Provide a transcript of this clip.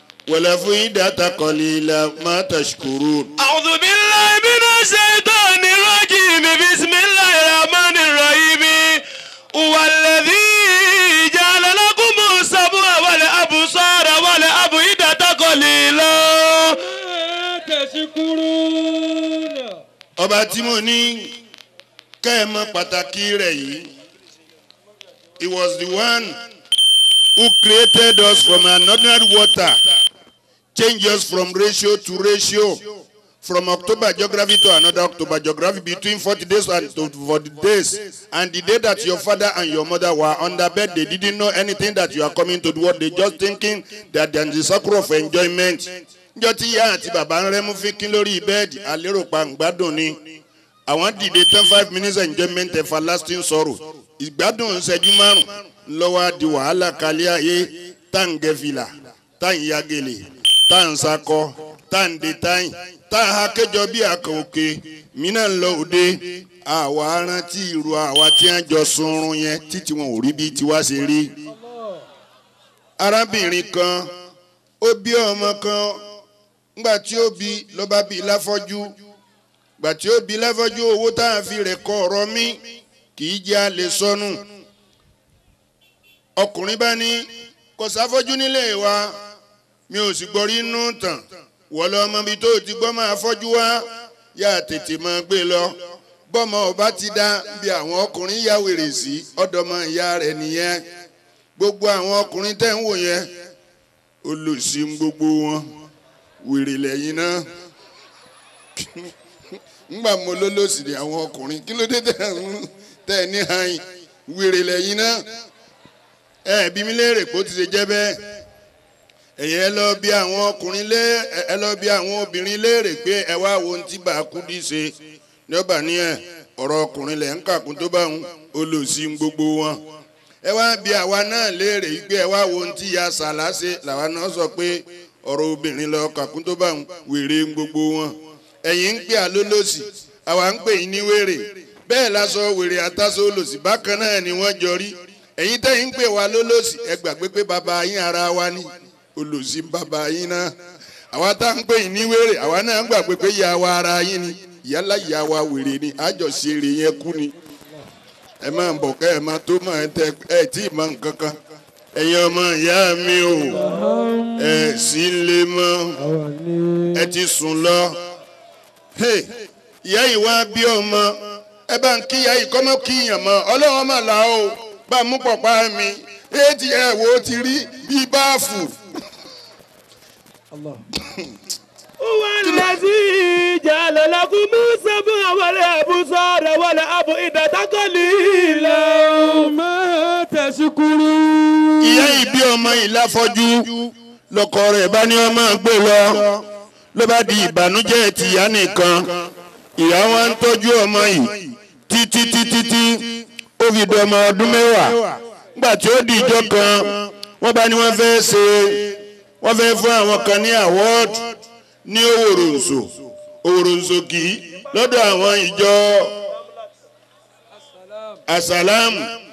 wẹ̀lẹ́fún yín dàtà kọ́lí ilẹ̀ máa tàṣkúrú. a'udhu billahi minash shaitani rajim bismillahir rahmanir rahim wàlẹ́dí ja'ala lakumu sam'a wal absara wal af'idata qalila. ọba tí mo ní kẹ́ ẹ mọ pàtàkì rẹ̀ yìí he was the one who created us from an ordinary water change us from ratio to ratio. From October geography to another October geography between forty days and to forty days. And the day that your father and your mother were under bed they didn't know anything that you are coming to do they just thinking that there is a circle of enjoyment. Njọ tí ìyá àti bàbá ń rẹ́mú fínkín lórí bẹ́ẹ̀dì àlérò ni. Àwọn dìde tán five minutes enjoyment everlasting sorrow. Ìgbádùn ìṣẹ́jú márùn lọ́wọ́ di wàhálà kálí ayé. Tá tá ń sakọ tá ń de táyìn tá ń ha kéjọ bí àkà òkè mìíràn lọ òde àwa rántí ìrù àwa tí wọ́n jọ sunrun yẹn títí wọn ò rí bí tiwa ṣe rí. Arábìnrin kan ó bí ọmọ kan ngbà tí ó bí ló bá bí láfọ́jú. Gbà tí ó bí láfọ́jú owó tá à ń fi rẹ̀ kọ ọ̀rọ̀ mi kì í jẹ́ a lè sọnù. Ọkùnrin bá ní kò sáfọ́jú nílé wa mi ò sì gbọ́rí inú tàn. Wọ́n lọ ọmọ mi tó ti gbọ́ máa fọ́jú wá. Yá tètè máa gbé lọ. Bọ́mọ ọba ti dá bí àwọn ọkùnrin yá wèrè sí ọ̀dọ́mọ ìyá rẹ̀ nìyẹn. Gbogbo àwọn ọkùnrin tẹ́ ń wò yẹn olùsí gbogbo wọn. Wèrè lẹ́yìn náà. Ngbà mo lólòsì ní àwọn ọkùnrin. Kí ló dé tẹ̀ ní hàn wèrè lẹ́yìn náà. Ẹ bí mi léèrè kó ti ṣe jẹ́ bẹ́ẹ̀ ẹ̀yẹ lọ bí àwọn ọkùnrin lé ẹ lọ bí àwọn obìnrin léèrè pé ẹ wá wo ohun tí bàákúdí ṣe. Ní ọba ní ẹ ọ̀rọ̀ ọkùnrin lẹ̀ ń kàkún tó bá ń olòsì gbogbo wọn. Ẹ wá bí àwa náà léèrè pé ẹ wá wo ohun tí ya sàlá ṣe làwa náà sọ pé ọ̀rọ̀ obìnrin lọ kàkún tó bá ń wèrè gbogbo wọn. Ẹ̀yin ń pè àlólòsì àwa ń pè yín ní wèrè. Bẹ́ẹ̀ lásọ wèrè àtàsọ olòsì bákan náà ni wọ́n ẹ olòsì bàbá yín náà. Àwa tá ń pè yín ní wèrè àwa náà ń gbàgbé pé ìyá wa ara yín ni. Ìyálà ìyá wa wèrè ni àjọṣe rè yẹn kú ni. Ẹ máa bọ̀ kẹ́ ẹ máa tó máa tẹ ẹ tí ì máa nǹkan kan. Ẹ̀yin ọmọ ìyá mi o ẹ sì lè mọ. Ẹ ti sùn lọ. Ìyá yìí wá bí ọmọ. Ẹ bá ń kí ìyá yìí kọ́ mọ́ kí yàn mọ́. Ọlọ́wọ́n mà là ó bá mú pọ̀pá mi. Éèdì ẹ̀ wo ti rí bí báàfù. Uwalezi Ìyá ìbí ọmọ ìláfọ́jú lọkọ rẹ̀ bá ní ọmọ gbé lọ. Ló bá di ìbànújẹ́ tìyá nìkan. Ìyá wa ń tọ́jú ọmọ yìí títí títí ó fi dọmọ ọdún mẹ́wàá. Nígbà tí ó di ìjọ kan wọ́n bá ní wọ́n fẹ́ ṣe wọ́n fẹ́ fún àwọn kan ní award ní òwòròǹsò òwòròǹsò kì í lọ́dọ̀ àwọn ìjọ asalamu